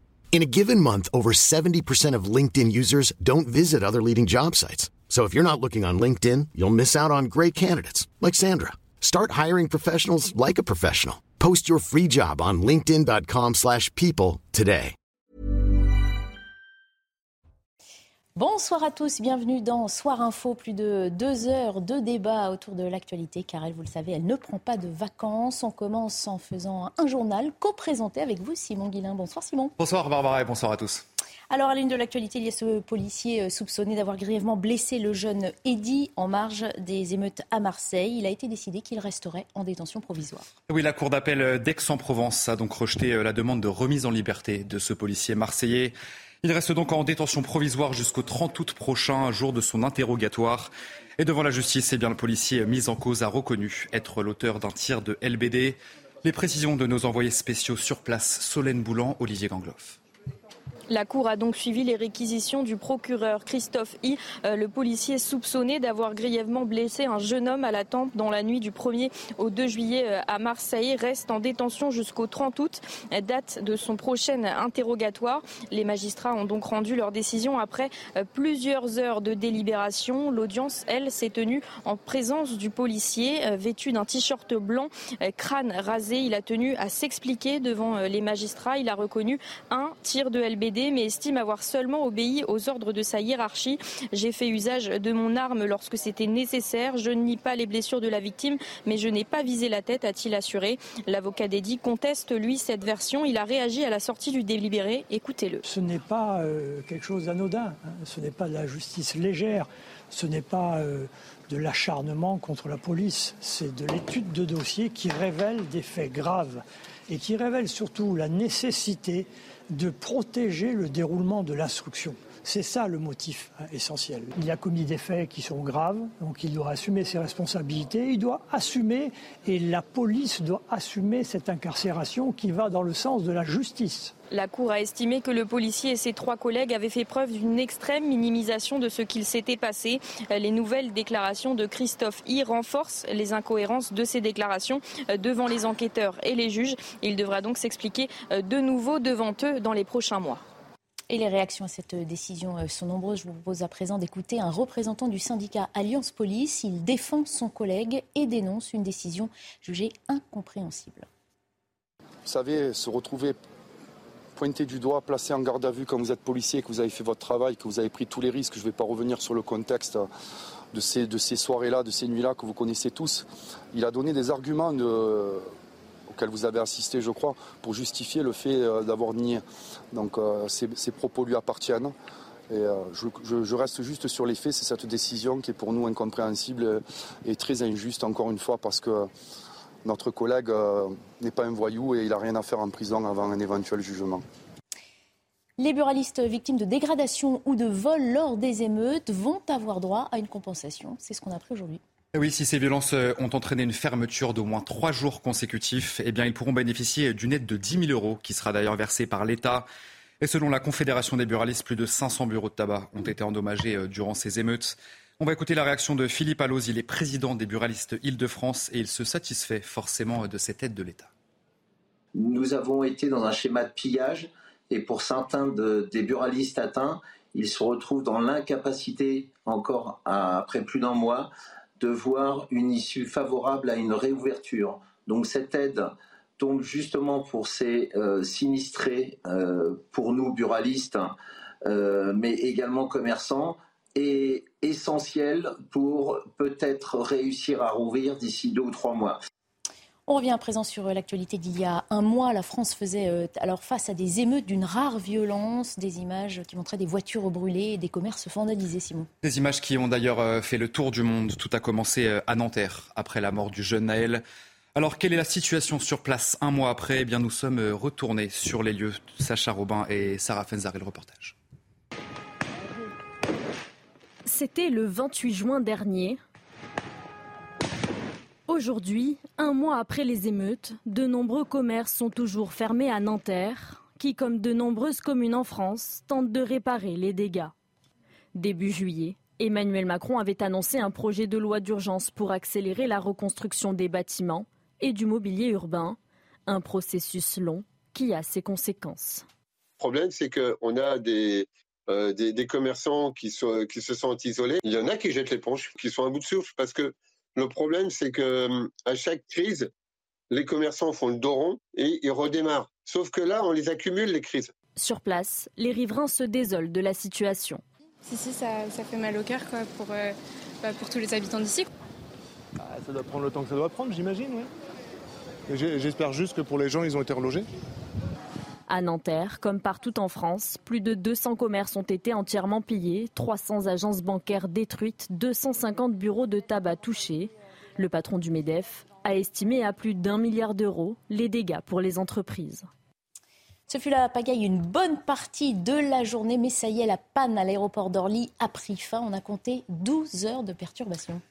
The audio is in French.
In a given month, over 70% of LinkedIn users don't visit other leading job sites. So if you're not looking on LinkedIn, you'll miss out on great candidates like Sandra. Start hiring professionals like a professional. Post your free job on linkedin.com/people today. Bonsoir à tous, bienvenue dans Soir Info. Plus de deux heures de débat autour de l'actualité, car elle, vous le savez, elle ne prend pas de vacances. On commence en faisant un journal co-présenté avec vous, Simon Guillain. Bonsoir Simon. Bonsoir Barbara et bonsoir à tous. Alors, à l'une de l'actualité, il y a ce policier euh, soupçonné d'avoir grièvement blessé le jeune Eddy en marge des émeutes à Marseille. Il a été décidé qu'il resterait en détention provisoire. Oui, la Cour d'appel d'Aix-en-Provence a donc rejeté euh, la demande de remise en liberté de ce policier marseillais. Il reste donc en détention provisoire jusqu'au 30 août prochain, jour de son interrogatoire. Et devant la justice, eh bien, le policier mis en cause a reconnu être l'auteur d'un tir de LBD. Les précisions de nos envoyés spéciaux sur place, Solène Boulan, Olivier Gangloff. La Cour a donc suivi les réquisitions du procureur Christophe I, euh, le policier soupçonné d'avoir grièvement blessé un jeune homme à la tempe dans la nuit du 1er au 2 juillet euh, à Marseille, reste en détention jusqu'au 30 août, date de son prochain interrogatoire. Les magistrats ont donc rendu leur décision après euh, plusieurs heures de délibération. L'audience, elle, s'est tenue en présence du policier, vêtu d'un t-shirt blanc, crâne rasé. Il a tenu à s'expliquer devant les magistrats. Il a reconnu un tir de LBD mais estime avoir seulement obéi aux ordres de sa hiérarchie. J'ai fait usage de mon arme lorsque c'était nécessaire. Je nie pas les blessures de la victime, mais je n'ai pas visé la tête, a-t-il assuré. L'avocat d'Eddy conteste, lui, cette version. Il a réagi à la sortie du délibéré. Écoutez-le. Ce n'est pas euh, quelque chose d'anodin. Hein. Ce n'est pas de la justice légère. Ce n'est pas euh, de l'acharnement contre la police. C'est de l'étude de dossier qui révèle des faits graves et qui révèle surtout la nécessité de protéger le déroulement de l'instruction. C'est ça le motif hein, essentiel. Il a commis des faits qui sont graves, donc il doit assumer ses responsabilités, il doit assumer, et la police doit assumer cette incarcération qui va dans le sens de la justice. La Cour a estimé que le policier et ses trois collègues avaient fait preuve d'une extrême minimisation de ce qu'il s'était passé. Les nouvelles déclarations de Christophe I renforcent les incohérences de ces déclarations devant les enquêteurs et les juges. Il devra donc s'expliquer de nouveau devant eux dans les prochains mois. Et les réactions à cette décision euh, sont nombreuses. Je vous propose à présent d'écouter un représentant du syndicat Alliance Police. Il défend son collègue et dénonce une décision jugée incompréhensible. Vous savez, se retrouver pointé du doigt, placé en garde à vue quand vous êtes policier, que vous avez fait votre travail, que vous avez pris tous les risques. Je ne vais pas revenir sur le contexte de ces, soirées-là, de ces nuits-là que vous connaissez tous. Il a donné des arguments de, auquel vous avez assisté, je crois, pour justifier le fait euh, d'avoir nié. Donc euh, ces, propos lui appartiennent. Et euh, je, reste juste sur les faits, c'est cette décision qui est pour nous incompréhensible et très injuste, encore une fois, parce que notre collègue n'est pas un voyou et il n'a rien à faire en prison avant un éventuel jugement. Les buralistes victimes de dégradation ou de vol lors des émeutes vont avoir droit à une compensation. C'est ce qu'on a appris aujourd'hui. Oui, si ces violences euh, ont entraîné une fermeture d'au moins trois jours consécutifs, eh bien, ils pourront bénéficier d'une aide de 10 000 euros qui sera d'ailleurs versée par l'État. Et selon la Confédération des buralistes, plus de 500 bureaux de tabac ont été endommagés euh, durant ces émeutes. On va écouter la réaction de Philippe Alloz. Il est président des buralistes Île-de-France et il se satisfait forcément de cette aide de l'État. Nous avons été dans un schéma de pillage et pour certains des buralistes atteints, ils se retrouvent dans l'incapacité encore après plus d'un mois de voir une issue favorable à une réouverture. Donc cette aide tombe justement pour ces euh, sinistrés, euh, pour nous buralistes, euh, mais également commerçants, et essentielle pour peut-être réussir à rouvrir d'ici deux ou trois mois. On revient à présent sur euh, l'actualité d'il y a un mois. La France faisait euh, alors face à des émeutes d'une rare violence, des images qui montraient des voitures brûlées et des commerces vandalisés, Simon. Des images qui ont d'ailleurs euh, fait le tour du monde. Tout a commencé à Nanterre après la mort du jeune Naël. Alors, quelle est la situation sur place un mois après? Eh bien, nous sommes retournés sur les lieux. Sacha Robin et Sarah Fenzari, le reportage. C'était le 28 juin dernier. Aujourd'hui, un mois après les émeutes, de nombreux commerces sont toujours fermés à Nanterre, qui, comme de nombreuses communes en France, tentent de réparer les dégâts. Début juillet, Emmanuel Macron avait annoncé un projet de loi d'urgence pour accélérer la reconstruction des bâtiments et du mobilier urbain, un processus long qui a ses conséquences. Le problème, c'est qu'on a des, euh, des, commerçants qui, se sentent isolés. Il y en a qui jettent l'éponge, qui sont à bout de souffle, parce que le problème, c'est que à chaque crise, les commerçants font le dos rond et ils redémarrent. Sauf que là, on les accumule, les crises. Sur place, les riverains se désolent de la situation. Si, si, ça, fait mal au cœur quoi, pour, euh, bah, pour tous les habitants d'ici. Bah, ça doit prendre le temps que ça doit prendre, j'imagine. J'espère juste que pour les gens, ils ont été relogés. À Nanterre, comme partout en France, plus de 200 commerces ont été entièrement pillés, 300 agences bancaires détruites, 250 bureaux de tabac touchés. Le patron du MEDEF a estimé à plus d'un milliard d'euros les dégâts pour les entreprises. Ce fut la pagaille une bonne partie de la journée, mais ça y est, la panne à l'aéroport d'Orly a pris fin. On a compté 12 heures de perturbation.